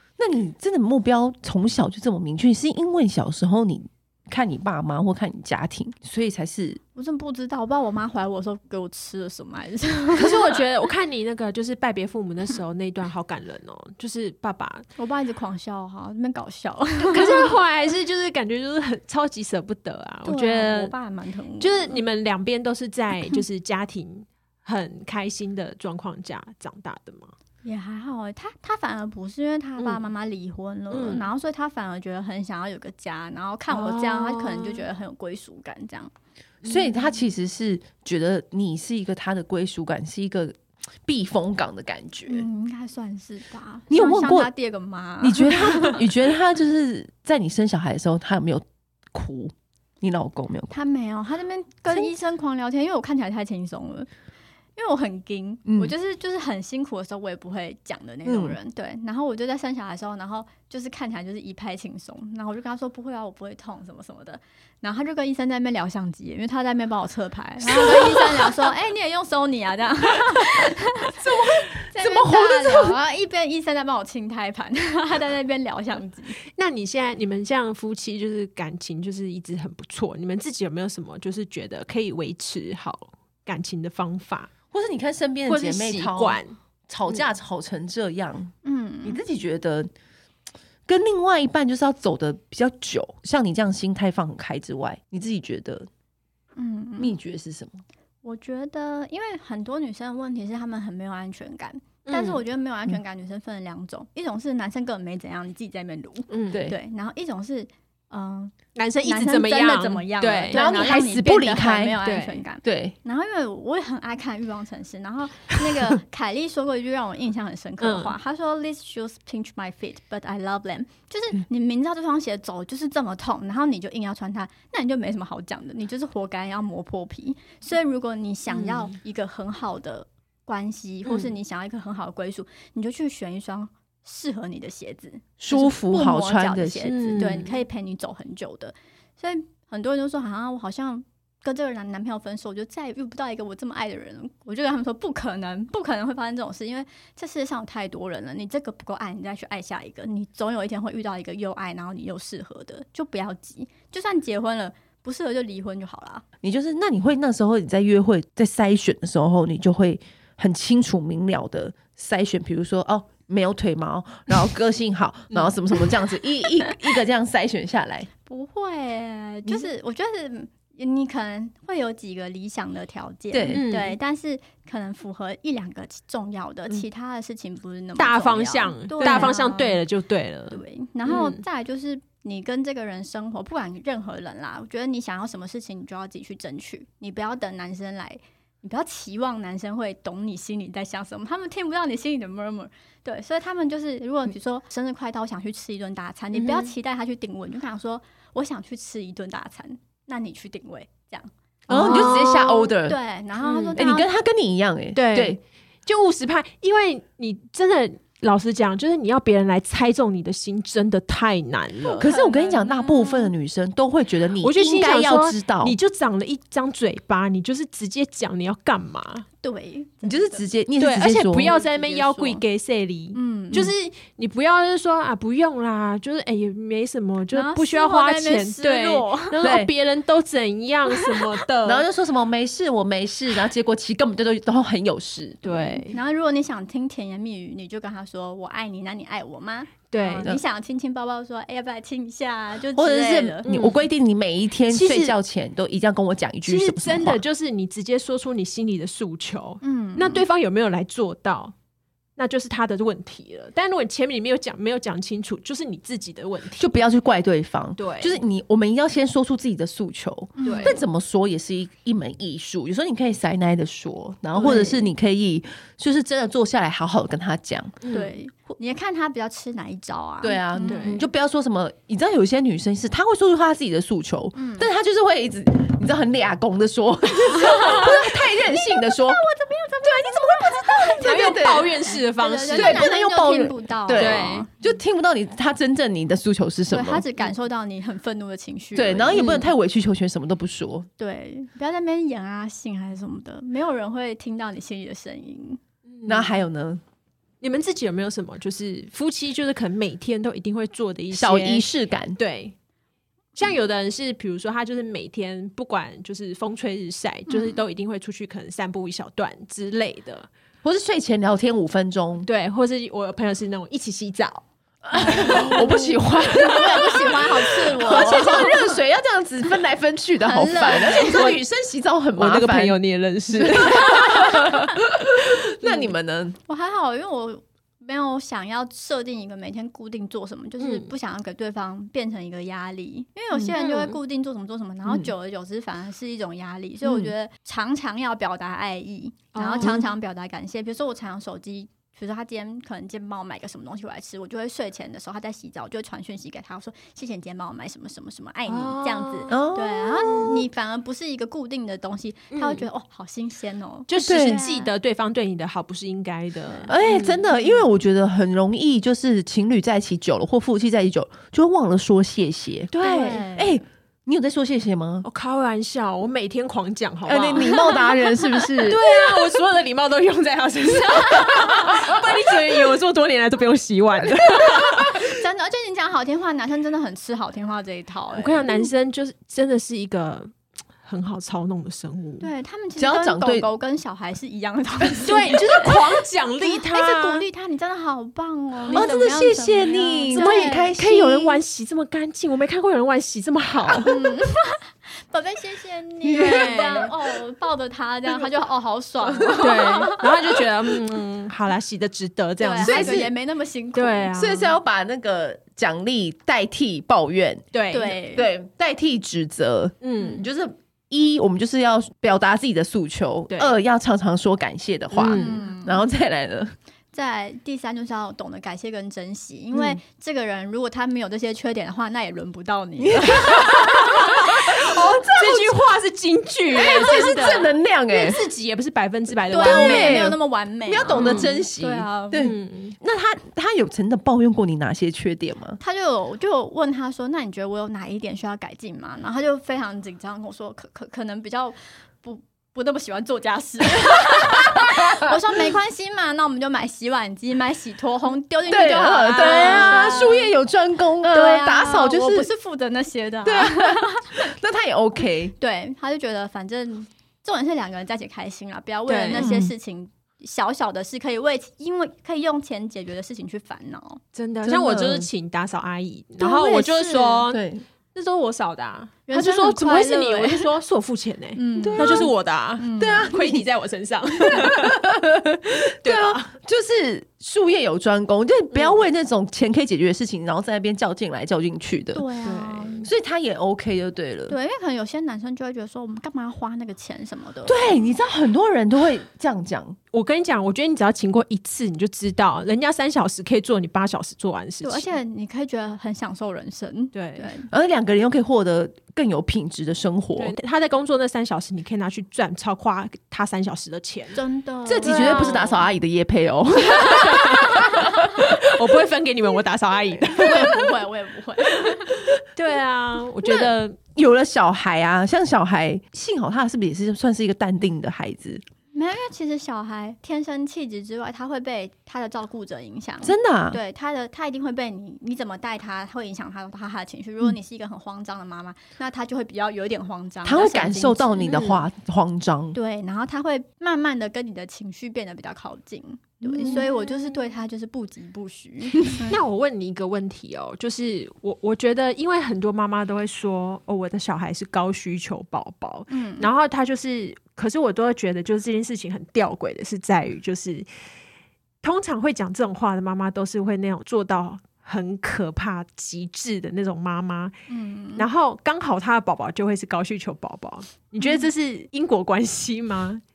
那你真的目标从小就这么明确，是因为小时候你看你爸妈或看你家庭，所以才是我真的不知道，我不知道我妈怀我的时候给我吃了什么 还是，嗯可是我觉得，我看你那个就是拜别父母那时候那一段好感人哦，就是爸爸，我爸一直狂笑哈，那边搞笑。可是后来是就是感觉就是很超级舍不得啊。我觉对啊我得爸还蛮疼我的，就是你们两边都是在就是家庭很开心的状况下长大的嘛。也还好哎、他他反而不是，因为他爸爸嗯妈妈离婚了，嗯然后所以他反而觉得很想要有个家，然后看我这样，哦他可能就觉得很有归属感，这样所以嗯他其实是觉得你是一个他的归属感，是一个避风港的感觉。嗯，应该算是吧。你有像问像过他第二个 妈？你觉得他？你觉得他就是在你生小孩的时候，他有没有哭？你老公没有哭？他没有，他那边真跟医生狂聊天，因为我看起来太轻松了。因为我很硬，嗯我就是就是很辛苦的时候，我也不会讲的那种人。对，然后我就在生小孩的时候，然后就是看起来就是一派轻松，然后我就跟他说不会啊，我不会痛什么什么的。然后他就跟医生在那边聊相机，因为他在那边帮我测 牌，然后我跟医生聊说， 哎、你也用 Sony 啊这样，怎么 会怎么活得这样？然后一边医生在帮我清胎盘， 他在那边聊相机。那你现在你们这样夫妻就是感情就是一直很不错，你们自己有没有什么就是觉得可以维持好感情的方法，或是你嗯看身边或的是姐妹习淘惯？吵架吵成这样，你嗯，自己觉得跟另外一半就是要走的比较久，像你这样心态放很开之外，你自己觉得嗯嗯，秘诀是什么？我觉得，因为很多女生的问题是她们很没有安全感，但嗯是我觉得没有安全感，女生分了两种，一种是男生根本没怎样，你自己在那边撸，嗯，对对，然后一种是嗯，男生一男直生怎么真样的怎么样了，啊对，然后你你还让死变不得离很开没有安对全感。对，然后因为我也很爱看《欲望城市》，然后那个凯莉说过一句让我印象很深刻的话，她说：“These shoes pinch my feet, but I love them。”就是你明知道这双鞋走就是这么痛，然后你就硬要穿它，那你就没什么好讲的，你就是活该要磨破皮。所以如果你想要一个很好的关系，或是嗯你想要一个很好的归属，你就去选一双。适合你的鞋子，舒服好就是不磨脚穿的的鞋鞋，子，嗯对，你可以陪你走很久的。所以很多人都说，好、像我好像跟这个男男朋友分手，我就再也遇不到一个我这么爱的人了。我就跟他们说，不可能，不可能会发生这种事，因为这世界上有太多人了。你这个不够爱，你再去爱下一个，你总有一天会遇到一个又爱，然后你又适合的，就不要急。就算结婚了，不适合就离婚就好啦。你就是那你会那时候你在约会在筛选的时候，你就会很清楚明了的筛选，比如说哦。没有腿毛，然后个性好，然后什么什么这样子，一一一个这样筛选下 来，不会欸，就是我觉得你可能会有几个理想的条件，对嗯对，但是可能符合一两个重要的，嗯其他的事情不是那么大重要方向，对啊大方向对了就对了。对，然后嗯再来就是你跟这个人生活，不管任何人啦，我觉得你想要什么事情，你就要自己去争取，你不要等男生来，你不要期望男生会懂你心里在想什么，他们听不到你心里的 murmur。对，所以他们就是，如果比如说生日快到，我想去吃一顿大餐，你不要嗯嗯哼期待他去定位，你就跟他说我想去吃一顿大餐，那你去定位这样。然后你就直接下 order。对，然后他说嗯哎、那你跟他跟你一样哎、哦对就务实派，因为你真的老实讲，就是你要别人来猜中你的心，真的太难了。可是我跟你讲，可大能啊部分的女生都会觉得你嗯我就应心该想要说知道，你你就长了一张嘴巴，你就是直接讲你要干嘛，对，你就是直接，你也对，是而直接且说不要在那边直接妖说贵给谁离。嗯，就是你不要就是说啊，不用啦，就是哎、也没什么，就然是后不需要事后花在那边钱，失对，落然后对别人都怎样什么的， 然后就说什么没事，我没事，然后结果其实根本就都都很有事。对然后，如果你想听甜言蜜语，你就跟他说“我爱你”，那你爱我吗？对啊，你想亲亲抱抱，说“哎，要不要来亲一下啊”，就之或者类是的你，嗯我规定你每一天其实睡觉前都一定要跟我讲一句其实什么什真么话的，就是你直接说出你心里的诉求，嗯，那对方有没有来做到，那就是他的问题了。但如果你前面你没有讲，没有讲清楚，就是你自己的问题。就不要去怪对方。对就是你，我们一定要先说出自己的诉求。嗯对但怎么说也是一一门艺术，有时候你可以塞奶的说，然后或者是你可以就是真的坐下来好好的跟他讲。嗯，对，你看他比较吃哪一招啊？对啊，嗯对你就不要说什么，你知道有一些女生是她会说出她自己的诉求，嗯但她就是会一直你知道很俩公的说， 不是太任性的 说，我怎么样怎然后用么样，对，你怎么会不知道？对对对，抱怨式的方式，对不能男生用就抱听怨不到啊，对对，就听不到你她真正你的诉求是什他么。只感受到你很愤怒的情绪而已。对，然后也不能嗯太委曲求全，什么都不说。对，不要在那边演啊、性还是什么的，没有人会听到你心里的声音。 嗯然后还有呢，你们自己有没有什么就是夫妻就是可能每天都一定会做的一些小仪式感，对，像有的人是，比如说他就是每天不管就是风吹日晒，嗯就是都一定会出去可能散步一小段之类的，或是睡前聊天五分钟，对，或是我有朋友是那种一起洗澡，我不喜 欢。我也不喜欢，好哦 赤而且这裸。样热水要这样子分来分去的，好很烦。冷而且你知道女生洗澡很我麻那个朋烦。友你也认识，那你们呢？我还好，因为我没有想要设定一个每天固定做什么，就是嗯不想要给对方变成一个压力。因为有些人就会固定做什么做什么，然嗯后久而久之反而是一种压力。所以我觉得常常要表达爱意，然后哦常常表达感谢。比如说我常常手机。比如说他今天可能今天帮我买个什么东西回来吃，我就会睡前的时候他在洗澡，我就会传讯息给他，我说谢谢你今天帮我买什么什么什么，爱你哦这样子。哦对，然后你反而不是一个固定的东西，他会嗯觉得、哦，好新鲜哦。就对是 记得对方对你的好不是应该的。嗯哎、真的，因为我觉得很容易，就是情侣在一起久了，或夫妻在一起久了，就会忘了说谢谢。对哎、你有在说谢谢吗？我开玩笑，我每天狂讲，好不呃好？你礼貌达人是不是？哦 对啊，我所有的礼貌都用在他身上， 不然你以为我这么多年来都不用洗碗的。 真的，而且你讲好听话，男生真的很吃好听话这一套、哎我跟你讲，男生就是真的是一个很好操弄的生物，对他们其只实要长跟狗对啊狗跟小孩是一样的东 西， 对，你就是狂奖励他，一哎直鼓励他，你真的好棒哦！哦，你怎真么的样谢谢你，怎怎么么样很开心？可以有人玩洗这么干净，我没看过有人玩洗这么好。宝贝，谢谢你， 对这样哦，抱着他这样，他就哦好 爽、哦，对，然后就觉得嗯，好啦， 洗的值得这样对，子。所以孩是子也没那么辛苦，对啊，所以是要把那个奖励代替抱怨，对，对对，代替指责，嗯你就是。一，我们就是要表达自己的诉求对；二，要常常说感谢的话，嗯然后再来呢，在第三就是要懂得感谢跟珍惜，因嗯为这个人如果他没有这些缺点的话，那也轮不 到你。这句话是金句耶，这是真的正能量因为哎、自己也不是百分之百的对完啊，我美。们也没有那么完美啊、你要懂得珍惜。对啊嗯，那他他有真的抱怨过你哪些缺点吗？他就有就有问他说：“那你觉得我有哪一点需要改进吗？”然后他就非常紧张地跟我说：“可可可能比较不不那么喜欢做家 事。”我说：“没关系嘛，那我们就买洗碗机、买洗脱烘丢进去就好了。”对啊，术业有专攻啊，对啊，打扫就我不是，是负责那些的啊、对啊，那他也 OK。对，他就觉得反正重点是两个人在一起开心啦，不要为了那些事情。小小的事可以为因为可以用钱解决的事情去烦恼，真的，真的像我就是请打扫阿姨，然对后我就是我说，对，那都是我扫的啊，人他生就很说怎么会是你？快乐欸我就说是我付钱呢，嗯，对啊那就是我的啊，对啊，亏你在我身 上，啊对对啊，就是术业有专攻，就不要为那种钱可以解决的事情，然后在那边较劲来较劲去的。对啊，所以他也 OK 就对了。对，因为可能有些男生就会觉得说，我们干嘛要花那个钱什么的？对，你知道很多人都会这样讲，我跟你讲，我觉得你只要请过一次，你就知道，人家三小时可以做你八小时做完的事对，情，而且你可以觉得很享受人生。对对，，而两个人又可以获得更有品质的生活。对，他在工作那三小时，你可以拿去赚超跨他三小时的钱 真的，啊这集绝对不是打扫阿姨的夜配哦，我不会分给你们，我打扫阿姨的。我也不会，我也不会。 对啊，我觉 得嗯有了小孩啊，像小孩，幸好他是不是也是算是一个淡定的孩子？没有，因为其实小孩天生气质之外，他会被他的照顾者影响。真的、啊，对他的，他一定会被你你怎么带他，他会影响他他他的情绪。嗯如果你是一个很慌张的妈妈，那他就会比较有一点慌张，他比会较神感经受到质你的慌慌张。对，然后他会慢慢的跟你的情绪变得比较靠近。对，嗯所以我就是对他就是不疾不徐。 那我问你一个问题哦，就是我我觉得，因为很多妈妈都会说，哦，我的小孩是高需求宝宝，嗯，然后他就是，可是我都会觉得，就是这件事情很吊诡的是在于，就是通常会讲这种话的妈妈，都是会那种做到很可怕极致的那种妈妈，嗯，然后刚好他的宝宝就会是高需求宝宝，你觉得这是因果关系吗？